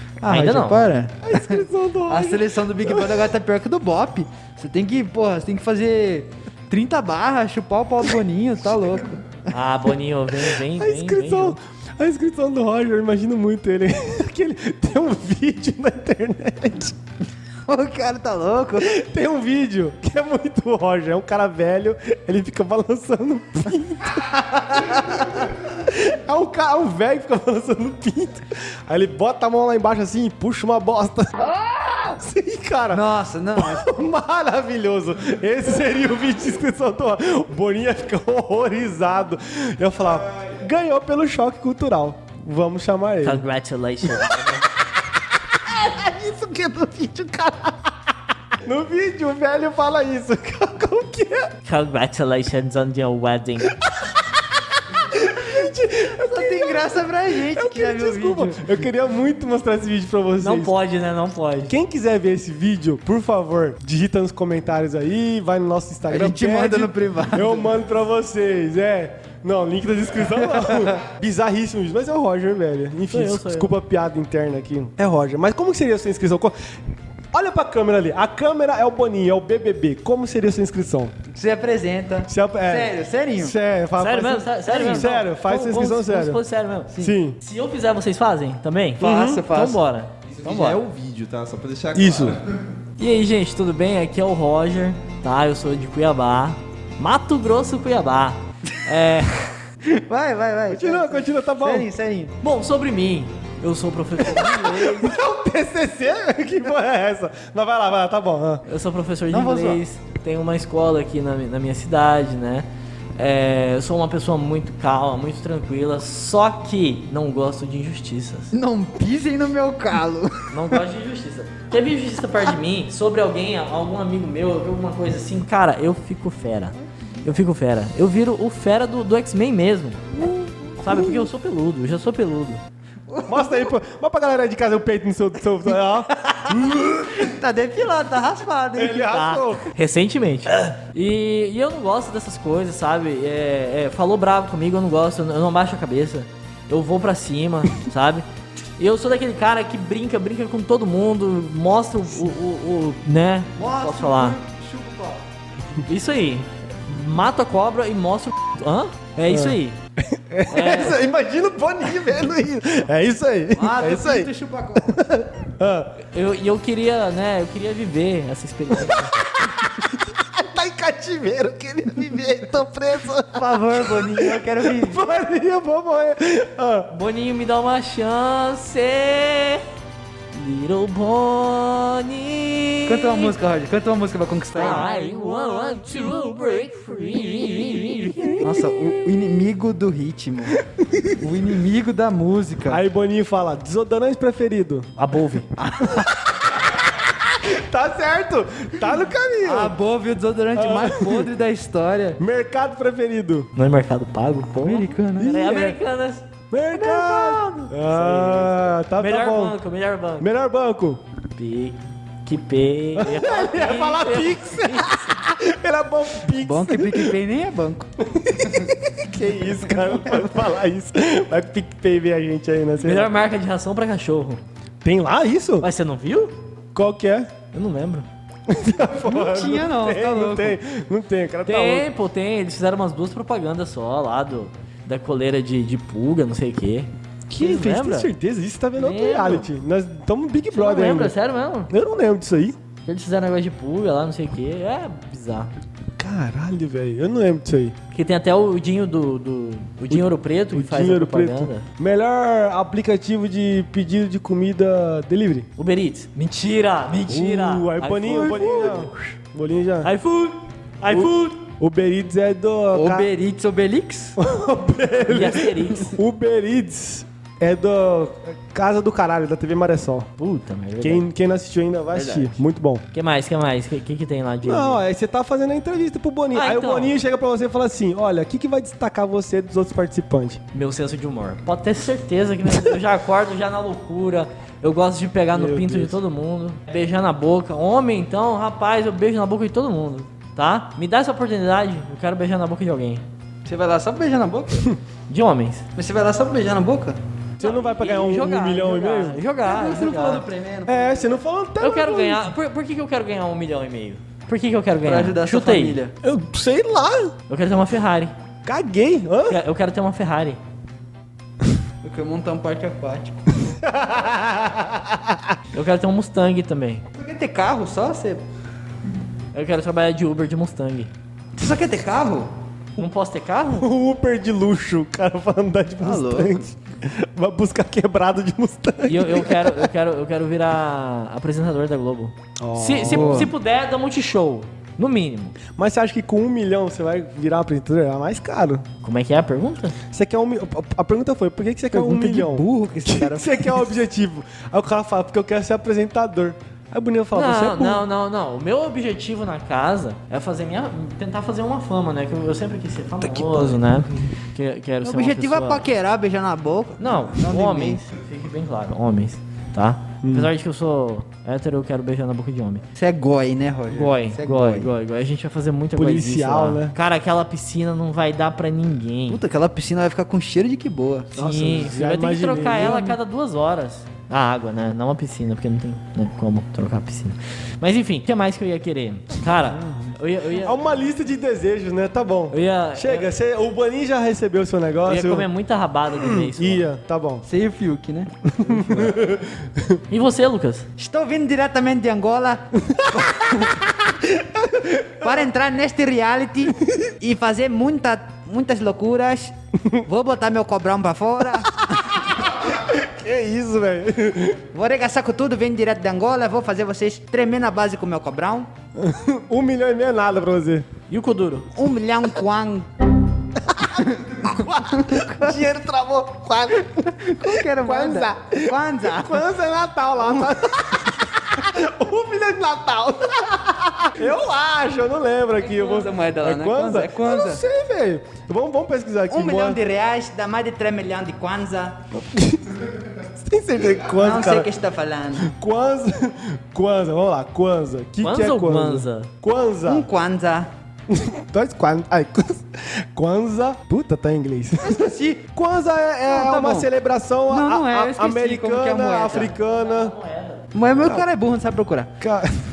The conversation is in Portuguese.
Ah, ainda Roger, não. Para. A inscrição do assim, A Roger. seleção do Big Brother agora tá pior que do Bop. Você tem que, porra, você tem que fazer 30 barras, chupar o pau do Boninho, tá louco. Ah, Boninho, vem, vem, A vem. vem inscrição. A inscrição do Roger, eu imagino muito ele. Que ele tem um vídeo na internet. O cara tá louco. Tem um vídeo que é muito Roger. É um cara velho, ele fica balançando o pinto. É um, cara, um velho que fica balançando o pinto. Aí ele bota a mão lá embaixo assim e puxa uma bosta. Sim, cara. Nossa, não, mas Maravilhoso! Esse seria o vídeo de inscrição do O Boninho ia ficar horrorizado. Eu ia falar, ganhou pelo choque cultural. Vamos chamar ele. Congratulations. isso que é do vídeo, cara. No vídeo, o velho fala isso. Como que é? Congratulations on your wedding. Só tem graça pra gente Eu que já queria, viu o desculpa, vídeo. eu queria muito mostrar esse vídeo pra vocês. Não pode, né? Não pode. Quem quiser ver esse vídeo, por favor, digita nos comentários aí, vai no nosso Instagram. A gente manda no privado. Eu mando pra vocês, é. Não, link da descrição não. Bizarríssimo, isso, mas é o Roger, velho. Enfim, Sou eu, sou eu. desculpa a piada interna aqui. É Roger, mas como que seria a sua inscrição? Co- Olha pra câmera ali. A câmera é o Boninho, é o BBB. Como seria a sua inscrição? Se apresenta. Se a- Sério, serinho. Sério, fala- Sério faz- mesmo? Sério, sério mesmo? Sério, faz sua Vamos- inscrição vamos- sério. Vamos supor sério mesmo. Sim. Se eu fizer, vocês fazem também? Faço, faço. Então bora. Isso Então aqui já é bora. o vídeo, tá? Só pra deixar claro. Isso. E aí, gente, tudo bem? Aqui é o Roger, tá? Eu sou de Cuiabá. Mato Grosso, Cuiabá. É... Vai, vai, vai. Continua, continua, tá bom. Serinho, serinho. Bom, sobre mim. Eu sou professor de inglês. É o TCC? Que porra é essa? Mas vai lá, vai lá, tá bom. ah. Eu sou professor de Não vou inglês, tenho uma escola aqui na, mi- na minha cidade, né? É, eu sou uma pessoa muito calma, muito tranquila, só que não gosto de injustiças. Não pisem no meu calo. Não gosto de injustiça. Teve injustiça perto de mim, sobre alguém, algum amigo meu, alguma coisa assim, cara, eu fico fera. Eu fico fera. Eu viro o fera do, do X-Men mesmo. Sabe? Porque eu sou peludo, eu já sou peludo. Mostra aí, pô. Mostra pra galera de casa o peito no seu. no seu ó. Tá depilado, tá raspado, hein? Ele Tá. arrasou. Recentemente. E, e eu não gosto dessas coisas, sabe? É, é, falou bravo comigo, eu não gosto, eu não- eu não baixo a cabeça. Eu vou pra cima, sabe? E eu sou daquele cara que brinca, brinca com todo mundo, mostra o. o, o- o- né? Posso Ah. Ah. falar? Isso aí. Mata a cobra e mostra o. Hã? É isso aí. Isso aí, Imagina o Boninho vendo isso. É isso aí. é isso aí. Eu- E eu, queria, né? Eu queria viver essa experiência. Tá em cativeiro, queria viver. Tô preso. Por favor, Boninho, eu quero vir. Boninho, vou morrer. Ah, Boninho, me dá uma chance. Little Bonnie. Canta uma música, Roger. Canta uma música pra Ah, conquistar ele. I want to break free. Nossa, o, o inimigo do ritmo. O inimigo da música. Aí Boninho fala, desodorante preferido. A Bove. Tá certo, tá no caminho. A Bove, o desodorante Ah. mais podre da história. Mercado preferido. Não é mercado pago? Pô. Americana. né? É é. Americanas. Mercado. Ah, tá, tá melhor bom. banco, melhor banco. Melhor banco. Big PicPay. Eu ia falar Ele ia falar Pix. Pix. Ele é bom Pix. Bom que PicPay nem é banco. Que isso, cara. Não pode falar isso. Vai que o PicPay vê a gente aí, né? Sei lá. Melhor marca de ração pra cachorro. Tem lá isso? Mas você não viu? Qual que é? Eu não lembro. Não tinha não, tem, tá Não louco. tem, não tem. O cara tá louco. Tem, pô, tem. Eles fizeram umas duas propagandas só lá do, da coleira de, de pulga, não sei o quê. Que Vocês fez, lembram? tem certeza? Isso tá vendo outro Lembro. reality. Nós estamos Big Você não Brother lembra, ainda. sério mesmo? Eu não lembro disso aí. Eles fizeram um negócio de pulga lá, não sei o quê. É bizarro. Caralho, velho. Eu não lembro disso aí. Porque tem até o Dinho do. do o Dinho Ouro Preto que faz Dinheiro a propaganda. Melhor aplicativo de pedido de comida delivery. Uber Eats. Mentira! Mentira! Uh, aí o Boninho, o Boninho já. Boninho já. iFood! iFood! Uber Eats é do. ca- Uber Eats, Obelix? E Asterix. Uber Eats é do. Casa do Caralho, da TV Maressol. Puta merda. Quem... Quem, quem não assistiu ainda vai assistir. Muito bom. Que mais? Que mais? Que, que que tem lá de. Não, aí você tá fazendo a entrevista pro Boninho. Ah, aí então. o Boninho chega pra você e fala assim: olha, o que, que vai destacar você dos outros participantes? Meu senso de humor. Pode ter certeza que eu já acordo já na loucura. Eu gosto de pegar no Meu pinto Deus. de todo mundo, beijar na boca. Homem, então, rapaz, eu beijo na boca de todo mundo, tá? Me dá essa oportunidade, eu quero beijar na boca de alguém. Você vai lá só pra beijar na boca? De homens. Mas você vai lá só pra beijar na boca? Você não vai pra ganhar um, jogar, um milhão jogar, e meio? Jogar, você não jogar. falou do prêmio, né? Ah, É, você não falou até Eu quero ganhar. Por, por que, que eu quero ganhar um milhão e meio? Por que, que eu quero ganhar? Pra ajudar sua Chutei. família. Eu sei lá, Eu quero ter uma Ferrari. caguei. Hã? Eu quero ter uma Ferrari. Eu quero montar um parque aquático. Eu quero ter um Mustang também. Você quer ter carro só? Você, Eu quero trabalhar de Uber de Mustang. você só quer ter carro? Não posso ter carro? O Uber de luxo, o cara vai andar de Mustang. vai buscar quebrado de Mustang. E eu, eu quero, eu, quero, eu quero virar apresentador da Globo. Se, se, se puder, dá multishow. No mínimo. Mas você acha que com um milhão você vai virar um apresentador? É mais caro. Como é que é a pergunta? Você quer um mi- A pergunta foi, por que que você quer um Pergunta de milhão? burro que esse cara Você quer o objetivo. Aí o cara fala, porque eu quero ser apresentador. Aí o Boninho fala, você é Não, burro. não, não, não. O meu objetivo na casa é fazer minha. tentar fazer uma fama, né? Que eu, eu sempre quis ser famoso, né? Que, quero O ser uma objetivo é pessoa- paquerar, beijar na boca. Não, Não tem Hum. homens. Fique bem claro, homens, tá? Apesar de que eu sou hétero, eu quero beijar na boca de homem. Você é goi, né, Roger? Goi, Você é goi, goi, goi. A gente vai fazer muita goizice Policial, lá. né? Cara, aquela piscina não vai dar pra ninguém. Puta, aquela piscina vai ficar com cheiro de que boa. Nossa, Sim, já você vai ter que imaginei. trocar ela a Eu- cada duas horas. A água, né? Não a piscina, porque não tem né, como trocar a piscina. Mas enfim, o que mais que eu ia querer? Cara, eu ia. Eu ia, É uma lista de desejos, né? Tá bom. eu ia- Chega, eu- você- o Boninho já recebeu o seu eu ia negócio. comer muita rabada de vez. Ia, tá bom. Você e o Fiuk, né? E você, Lucas? Estou vindo diretamente de Angola para entrar neste reality e fazer muita, muitas loucuras. Vou botar meu cobrão pra fora. Que isso, velho. Vou arregaçar com tudo, vindo direto de Angola. Vou fazer vocês tremer na base com meu cobrão. Um milhão e meio é nada pra você. E o Kuduro? Um milhão kwan. Dinheiro travou. Quase. Como que era o nome da- Kwanza. Quanto é Natal lá? um milhão de Natal. Eu acho, eu não lembro aqui. eu vou- Kwanza a moeda lá, é né? Kwanza, é Kwanza? Kwanza. Eu não sei, velho. Vamos, vamos pesquisar aqui. Um milhão Moa- de reais dá mais de 3 milhões de kwanza. Tem certeza que Kwanza, Não sei cara. o que está falando. Kwanza. Kwanza, vamos lá. Kwanza. O que, que Kwanza é ou Kwanza? Kwanza. Um kwanza. Dois Kwanza. Ai, Kwanza. Kwanza. Puta, tá em inglês. Esqueci. Kwanza é, é Não, tá uma bom. celebração Não, não é, eu a- a- esqueci americana, como que é a moeda. africana. Mas meu cara é burro, não sabe procurar. Ca-